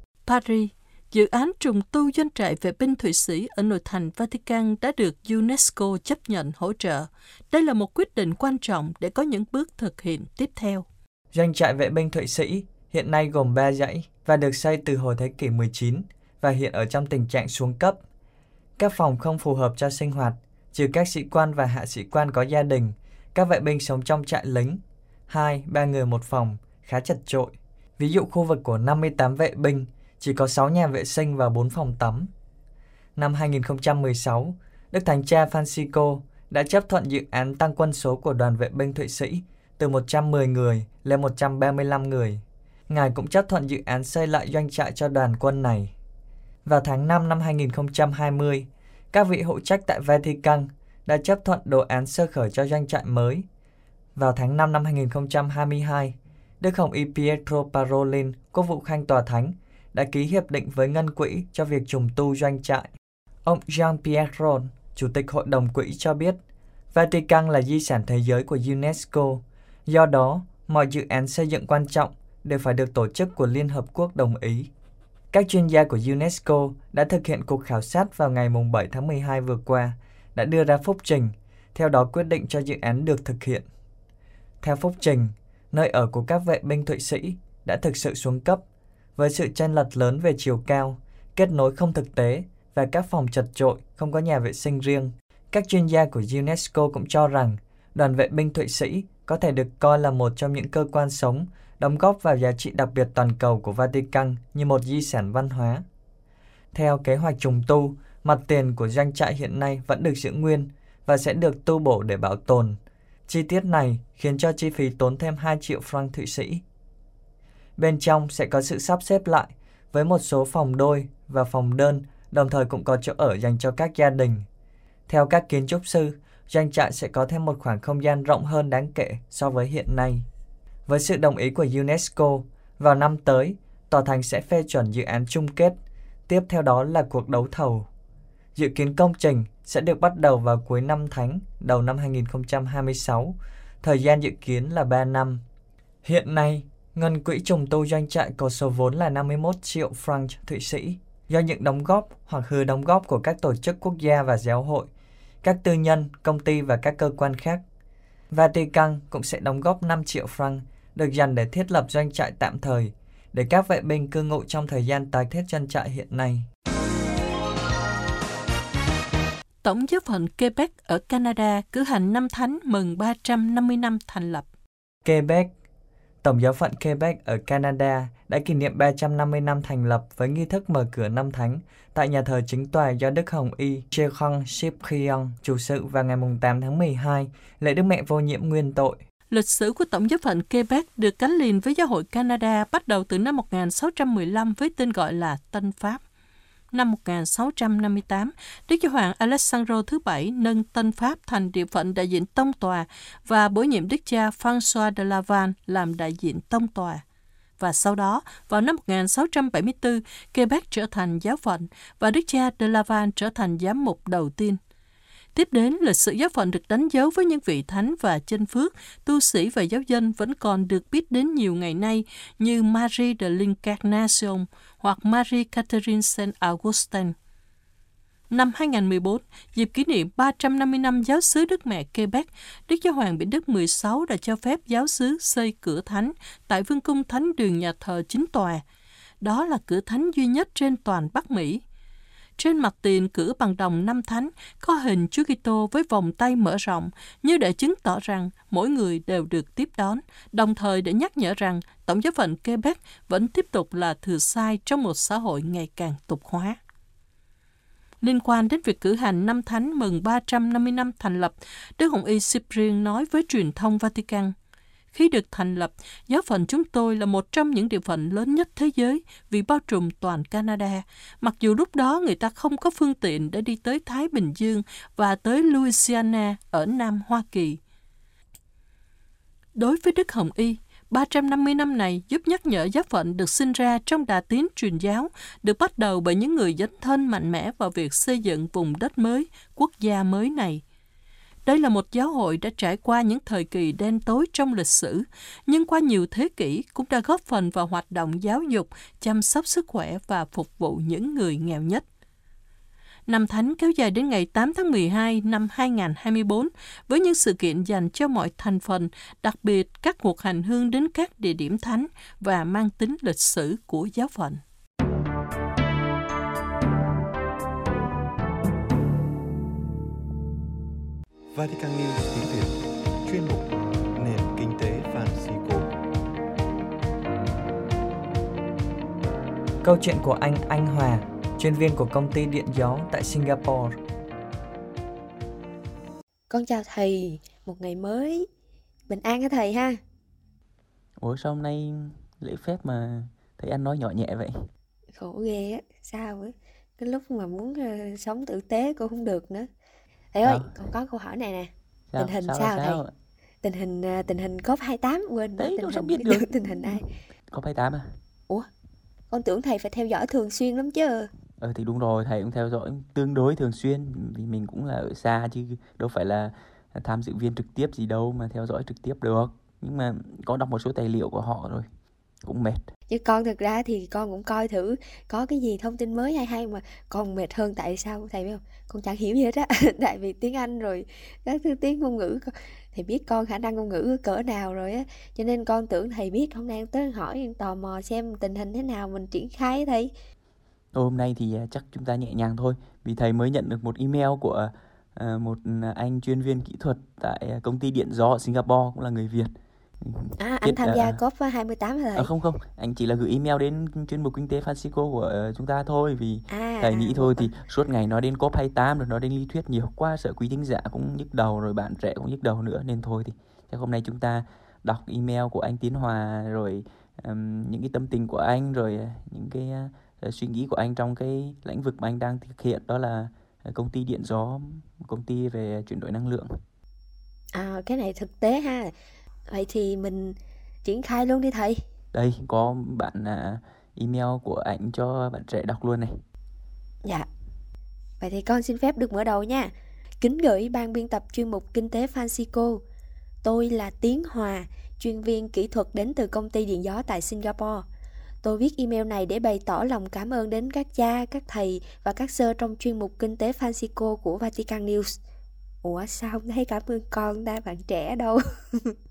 Paris, dự án trùng tu doanh trại vệ binh Thụy Sĩ ở nội thành Vatican đã được UNESCO chấp nhận hỗ trợ. Đây là một quyết định quan trọng để có những bước thực hiện tiếp theo. Doanh trại vệ binh Thụy Sĩ hiện nay gồm 3 dãy và được xây từ hồi thế kỷ 19 và hiện ở trong tình trạng xuống cấp. Các phòng không phù hợp cho sinh hoạt, trừ các sĩ quan và hạ sĩ quan có gia đình, các vệ binh sống trong trại lính, hai, ba người một phòng, khá chật trội. Ví dụ khu vực của 58 vệ binh chỉ có 6 nhà vệ sinh và 4 phòng tắm. Năm 2016, Đức Thánh Cha Francisco đã chấp thuận dự án tăng quân số của đoàn vệ binh Thụy Sĩ từ 110 người lên 135 người. Ngài cũng chấp thuận dự án xây lại doanh trại cho đoàn quân này. Vào tháng 5 năm 2020, các vị hữu trách tại Vatican đã chấp thuận đồ án sơ khởi cho doanh trại mới. Vào tháng 5 năm 2022, Đức Hồng Y Pietro Parolin, quốc vụ khanh tòa thánh, đã ký hiệp định với ngân quỹ cho việc trùng tu doanh trại. Ông Jean pietro, Chủ tịch Hội đồng Quỹ cho biết, Vatican là di sản thế giới của UNESCO. Do đó, mọi dự án xây dựng quan trọng đều phải được tổ chức của Liên Hợp Quốc đồng ý. Các chuyên gia của UNESCO đã thực hiện cuộc khảo sát vào ngày 7 tháng 12 vừa qua, đã đưa ra phúc trình, theo đó quyết định cho dự án được thực hiện. Theo phúc trình, nơi ở của các vệ binh Thụy Sĩ đã thực sự xuống cấp, với sự chênh lệch lớn về chiều cao, kết nối không thực tế và các phòng chật trội, không có nhà vệ sinh riêng. Các chuyên gia của UNESCO cũng cho rằng đoàn vệ binh Thụy Sĩ có thể được coi là một trong những cơ quan sống đóng góp vào giá trị đặc biệt toàn cầu của Vatican như một di sản văn hóa. Theo kế hoạch trùng tu, mặt tiền của doanh trại hiện nay vẫn được giữ nguyên và sẽ được tu bổ để bảo tồn. Chi tiết này khiến cho chi phí tốn thêm 2 triệu franc Thụy Sĩ. Bên trong sẽ có sự sắp xếp lại với một số phòng đôi và phòng đơn, đồng thời cũng có chỗ ở dành cho các gia đình. Theo các kiến trúc sư, doanh trại sẽ có thêm một khoảng không gian rộng hơn đáng kể so với hiện nay. Với sự đồng ý của UNESCO, vào năm tới, tòa thành sẽ phê chuẩn dự án chung kết, tiếp theo đó là cuộc đấu thầu. Dự kiến công trình sẽ được bắt đầu vào cuối năm thánh, đầu năm 2026, thời gian dự kiến là 3 năm. Hiện nay, Ngân quỹ trùng tu doanh trại có số vốn là 51 triệu franc Thụy Sĩ do những đóng góp hoặc hứa đóng góp của các tổ chức quốc gia và giáo hội, các tư nhân, công ty và các cơ quan khác. Vatican cũng sẽ đóng góp 5 triệu franc được dành để thiết lập doanh trại tạm thời để các vệ binh cư ngụ trong thời gian tái thiết doanh trại hiện nay. Tổng giáo phận Quebec ở Canada cử hành năm thánh mừng 350 năm thành lập. Quebec Tổng giáo phận Quebec ở Canada đã kỷ niệm 350 năm thành lập với nghi thức mở cửa năm thánh tại nhà thờ chính tòa do Đức Hồng Y Chekong Shiprion chủ sự vào ngày 8 tháng 12, lễ Đức Mẹ Vô Nhiễm Nguyên Tội. Lịch sử của Tổng giáo phận Quebec được gắn liền với giáo hội Canada bắt đầu từ năm 1615 với tên gọi là Tân Pháp năm 1658, Đức Giáo hoàng Alessandro thứ Bảy nâng Tân Pháp thành địa phận đại diện tông tòa và bổ nhiệm đức cha François de Laval làm đại diện tông tòa. Và sau đó, vào năm 1674, Quebec trở thành giáo phận và đức cha de Laval trở thành giám mục đầu tiên. Tiếp đến, lịch sử giáo phận được đánh dấu với những vị thánh và chân phước, tu sĩ và giáo dân vẫn còn được biết đến nhiều ngày nay như Marie de l'Incarnation hoặc Marie Catherine Saint Augustine. Năm 2014, dịp kỷ niệm 350 năm giáo xứ Đức Mẹ Quebec, Đức Giáo hoàng Biển Đức 16 đã cho phép giáo xứ xây cửa thánh tại vương cung thánh đường nhà thờ chính tòa. Đó là cửa thánh duy nhất trên toàn Bắc Mỹ. Trên mặt tiền cửa bằng đồng năm thánh có hình Chúa Kitô với vòng tay mở rộng như để chứng tỏ rằng mỗi người đều được tiếp đón, đồng thời để nhắc nhở rằng Tổng giáo phận Quebec vẫn tiếp tục là thừa sai trong một xã hội ngày càng tục hóa. Liên quan đến việc cử hành năm thánh mừng 350 năm thành lập, Đức Hồng Y Cyprien nói với truyền thông Vatican – khi được thành lập, giáo phận chúng tôi là một trong những địa phận lớn nhất thế giới vì bao trùm toàn Canada, mặc dù lúc đó người ta không có phương tiện để đi tới Thái Bình Dương và tới Louisiana ở Nam Hoa Kỳ. Đối với Đức Hồng Y, 350 năm này giúp nhắc nhở giáo phận được sinh ra trong đà tiến truyền giáo, được bắt đầu bởi những người dấn thân mạnh mẽ vào việc xây dựng vùng đất mới, quốc gia mới này. Đây là một giáo hội đã trải qua những thời kỳ đen tối trong lịch sử, nhưng qua nhiều thế kỷ cũng đã góp phần vào hoạt động giáo dục, chăm sóc sức khỏe và phục vụ những người nghèo nhất. Năm Thánh kéo dài đến ngày 8 tháng 12 năm 2024 với những sự kiện dành cho mọi thành phần, đặc biệt các cuộc hành hương đến các địa điểm thánh và mang tính lịch sử của giáo phận. Vatican News tiếng Việt chuyên mục nền kinh tế Francisco. Câu chuyện của anh Anh Hòa, chuyên viên của công ty điện gió tại Singapore. Con chào thầy, một ngày mới bình an hả thầy ha? Ủa sao hôm nay lễ phép mà thấy anh nói nhỏ nhẹ vậy? Khổ ghê á, sao á? Cái lúc mà muốn uh, sống tử tế cũng không được nữa. Thầy ơi, Sao? con có câu hỏi này nè. Sao? Tình hình sao, sao là thầy? sao? Tình hình à, tình hình COP 28 quên Đấy, tình sao hình biết được. tình hình ai? Có 28 à? Con tưởng thầy phải theo dõi thường xuyên lắm chứ. Ờ thì đúng rồi, thầy cũng theo dõi tương đối thường xuyên vì mình cũng là ở xa chứ đâu phải là tham dự viên trực tiếp gì đâu mà theo dõi trực tiếp được. Nhưng mà có đọc một số tài liệu của họ rồi, cũng mệt. Chứ con thực ra thì con cũng coi thử có cái gì thông tin mới hay hay mà con mệt hơn tại sao thầy biết không? Con chẳng hiểu gì hết á. tại vì tiếng Anh rồi các thứ tiếng ngôn ngữ thì thầy biết con khả năng ngôn ngữ cỡ nào rồi á. Cho nên con tưởng thầy biết, hôm nay tới hỏi tò mò xem tình hình thế nào, mình triển khai thầy. Thôi, hôm nay thì à, chắc chúng ta nhẹ nhàng thôi vì thầy mới nhận được một email của à, một anh chuyên viên kỹ thuật tại à, công ty điện gió ở Singapore, cũng là người Việt. À, anh tham à, gia à. COP 28 hả thầy? À, không không, anh chỉ là gửi email đến chuyên mục kinh tế Francisco của ờ, chúng ta thôi vì À, thầy à, nghĩ thôi thì suốt ngày nói đến COP28 rồi nói đến lý thuyết nhiều quá sợ quý thính giả cũng nhức đầu rồi bạn trẻ cũng nhức đầu nữa nên thôi thì chắc hôm nay chúng ta đọc email của anh Tiến Hòa rồi những cái tâm tình của anh rồi ờ, những cái ờ, suy nghĩ của anh trong cái lĩnh vực mà anh đang thực hiện đó là ờ, công ty điện gió, công ty về chuyển đổi năng lượng. À, cái này thực tế ha. Vậy thì mình triển khai luôn đi thầy. Đây có bạn à, email của anh cho bạn trẻ đọc luôn này. Dạ. Vậy thì con xin phép được mở đầu nha. Kính gửi ban biên tập chuyên mục Kinh tế Francisco. Tôi là Tiến Hòa, chuyên viên kỹ thuật đến từ công ty điện gió tại Singapore. Tôi viết email này để bày tỏ lòng cảm ơn đến các cha, các thầy và các sơ trong chuyên mục Kinh tế Francisco của Vatican News. Ủa sao không thấy cảm ơn con ta bạn trẻ đâu.